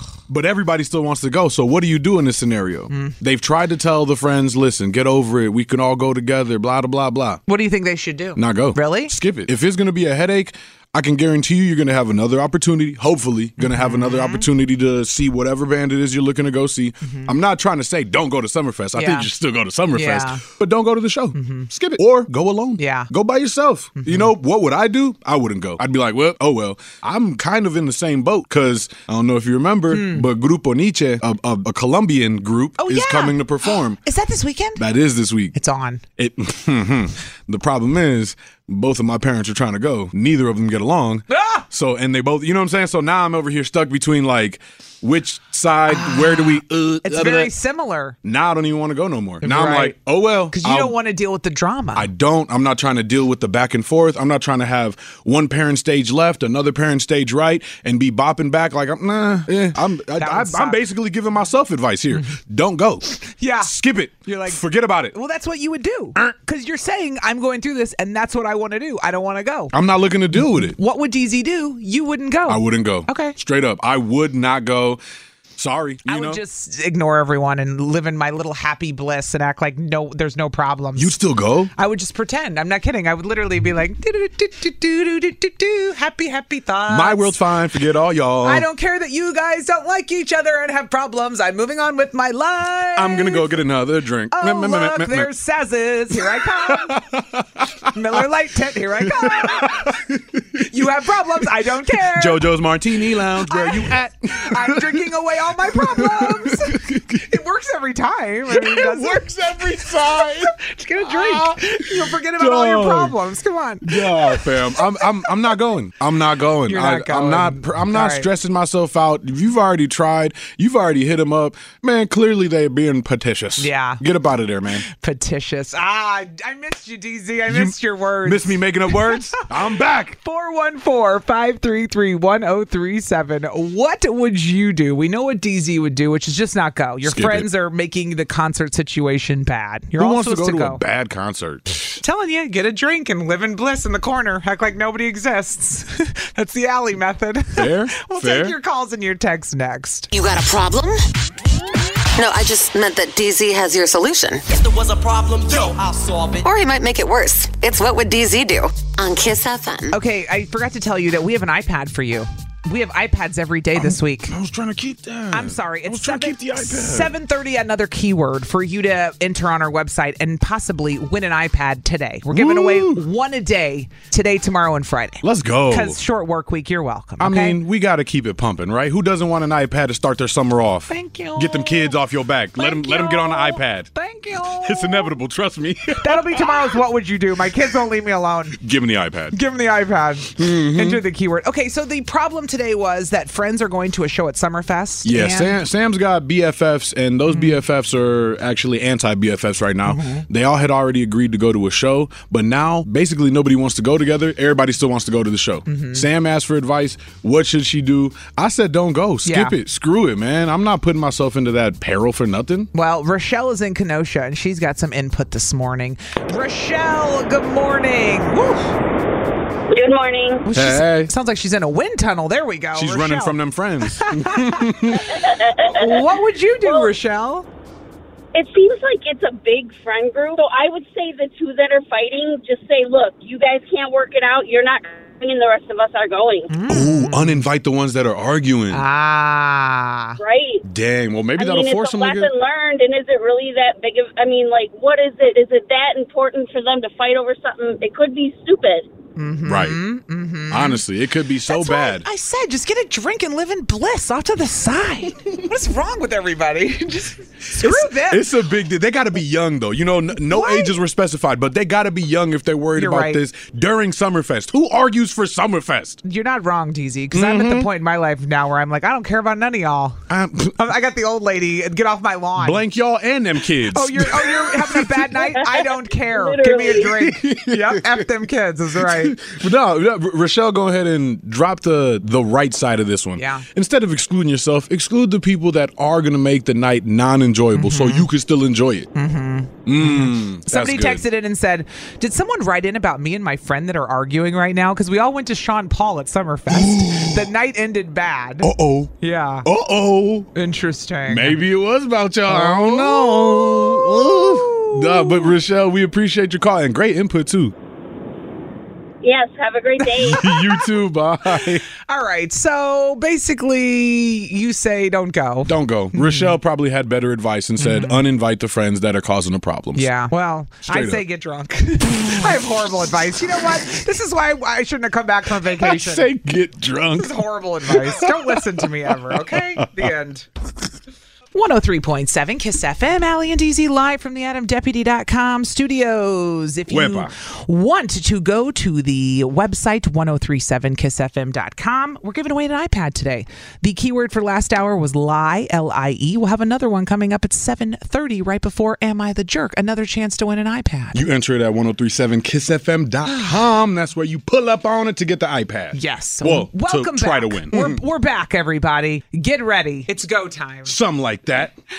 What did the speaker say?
But everybody still wants to go. So what do you do in this scenario? Mm. They've tried to tell the friends, listen, get over it. We can all go together, blah, blah, blah, blah. What do you think they should do? Not go. Really? Skip it. If it's going to be a headache, I can guarantee you you're going to have another opportunity. Hopefully, going to have another Mm-hmm. opportunity to see whatever band it is you're looking to go see. I'm not trying to say don't go to Summerfest. I Yeah. think you should still go to Summerfest, Yeah. Mm-hmm. but don't go to the show. Skip it or go alone. Yeah. Go by yourself. You know, what would I do? I wouldn't go. I'd be like, well, oh well. I'm kind of in the same boat because I don't know if you remember, Hmm. but Grupo Nietzsche, a, a, a Colombian group, is coming to perform. Oh, Is that this weekend? That is this week. It's on. It. the problem is, both of my parents are trying to go. Neither of them get along. So, and they both, you know what I'm saying. So now I'm over here stuck between like, which side? where do we? Uh, It's da, da, da. very similar. Now I don't even want to go no more. Now I'm Right. like, oh well, Because you I'll- don't want to deal with the drama. I don't. I'm not trying to deal with the back and forth. I'm not trying to have one parent stage left, another parent stage right, and be bopping back like I'm. Nah, eh. I'm. I, I, I'm basically giving myself advice here. don't go. Mm-hmm. Yeah. Skip it. You're like, forget about it. Well, that's what you would do. Uh. Because you're saying, I'm going through this, and that's what I want to do. I don't want to go. I'm not looking to deal with it. What would DZ do? You wouldn't go. I wouldn't go. Okay. Straight up. I would not go. Sorry. You I would know? just ignore everyone and live in my little happy bliss and act like no, there's no problems. You'd still go? I would just pretend. I'm not kidding. I would literally be like, "Do-do-do-do-do-do-do-do-do. happy, happy thoughts. My oh. world's fine. Forget all y'all. I don't care that you guys don't like each other and have problems. I'm moving on with my life. I'm gonna go get another drink. Oh, Meh, meh, meh, meh, look, meh, meh. there's Sazes. Here I come. Miller Light Tent. Here I come. you have problems. I don't care. JoJo's Martini Lounge. Where you at? I'm drinking away all my problems. it works every time. I mean, It does works every time. Ah. Just get a drink. You'll forget about all your Dog. problems. Come on. Yeah, fam. I'm, I'm I'm not going. I'm not going. You're not I, I'm not. going. pr- I'm not All right. stressing myself out. If You've already tried. You've already hit them up, man. Clearly they're being petitious. Yeah. Get up out of there, man. Petitious. Ah, I missed you, DZ. I missed your words. Miss me making up words? I'm back. 414 533 1037. What would you do? We know what DZ would do, which is just not go. Your Skip friends it. are making the concert situation bad. You're Who all wants to supposed go to, to a bad concert? Telling you, get a drink and live in bliss in the corner. Act like nobody exists. That's the alley method. Fair. we'll fair. take your calls and your texts next. You got a problem? No, I just meant that DZ has your solution. If there was a problem, yo, I'll solve it. Or he might make it worse. It's what would DZ do on Kiss FM? Okay, I forgot to tell you that we have an iPad for you. We have iPads every day this week. I was trying to keep that. I'm sorry. It's I was trying to keep the iPad. 7:30 another keyword for you to enter on our website and possibly win an iPad today. We're giving away one a day today, tomorrow and Friday. Let's go. Cuz short work week, you're welcome. I okay? mean, we got to keep it pumping, right? Who doesn't want an iPad to start their summer off? Thank you. Get them kids off your back. let them let them get on the iPad. Thank you. It's inevitable. Trust me. That'll be tomorrow's what would you do? My kids won't leave me alone. Give them the iPad. Give them the iPad. Mm-hmm. Enter the keyword. Okay, so the problem today was that friends are going to a show at Summerfest. Yeah, and- Mm-hmm. Sam, Sam's got BFFs, and those BFFs are actually anti BFFs right now. They all had already agreed to go to a show, but now basically nobody wants to go together. Everybody still wants to go to the show. Mm-hmm. Sam asked for advice. What should she do? I said, don't go. Skip Yeah. it. Screw it, man. I'm not putting myself into that peril for nothing. Well, Rochelle is in Kenosha and she's got some input this morning. Rochelle, good morning. Woo. Good morning. Hey. Sounds like she's in a wind tunnel. There we go. She's running from them friends. Rochelle. what would you do, Rochelle? It seems like it's a big friend group. So I would say the two that are fighting, just say, look, you guys can't work it out. You're not going, and the rest of us are going. Ooh, uninvite the ones that are arguing. Ah. Right? Dang. Well, maybe I that'll mean, force it's a them to lesson get. learned, and is it really that big of? I mean, like, what is it? Is it that important for them to fight over something? It could be stupid. Mm-hmm, Right. Honestly, it could be so bad. I said, just get a drink and live in bliss off to the side. What's wrong with everybody? just screw them. It's a big deal. They got to be young, though. You know, n- no ages were specified, but they got to be young if they're worried You're about right. this during Summerfest. Who argues for Summerfest? You're not wrong, DZ, because I'm Mm-hmm. at the point in my life now where I'm like, I don't care about none of y'all. Um, I'm, I got the old lady. uh, Get off my lawn. Blank y'all and them kids. Oh, you're oh you're having a bad night. I don't care. Give me a drink. yep, f them kids is right. But no, no, R- Rochelle, go ahead and drop the the right side of this one. Yeah. Instead of excluding yourself, exclude the people that are gonna make the night non-enjoyable, so you can still enjoy it. Mm-hmm. Mm-hmm. Somebody texted in and said, "Did someone write in about me and my friend that are arguing right now? Because we all went to Sean Paul at Summerfest. the night ended bad. Uh oh. Yeah, Uh oh. interesting. Maybe it was about y'all. I don't know. Oh. Ooh. Nah, but Rochelle, we appreciate your call and great input too. Yes. Have a great day. you too. Bye. All right. So basically, you say don't go. Mm-hmm. Don't go. Rochelle probably had better advice and said uninvite the friends that are causing the problems. Yeah. Well, Straight I up. say get drunk. I have horrible advice. You know what? This is why I shouldn't have come back from I vacation. say get drunk. This is horrible advice. Don't listen to me ever, okay? The end. 103.7 Kiss FM, Allie and DZ live from the AdamDeputy.com studios. If you Wepa. want to go to the website 1037kissfm.com, we're giving away an iPad today. The keyword for last hour was lie, L I E. We'll have another one coming up at 7:30 right before Am I the Jerk? Another chance to win an iPad. You enter it at 1037kissfm.com. That's where you pull up on it to get the iPad. Yes. Well, Welcome to try back. to win. Mm-hmm. We're, we're back everybody. Get ready. It's go time. Something like like that.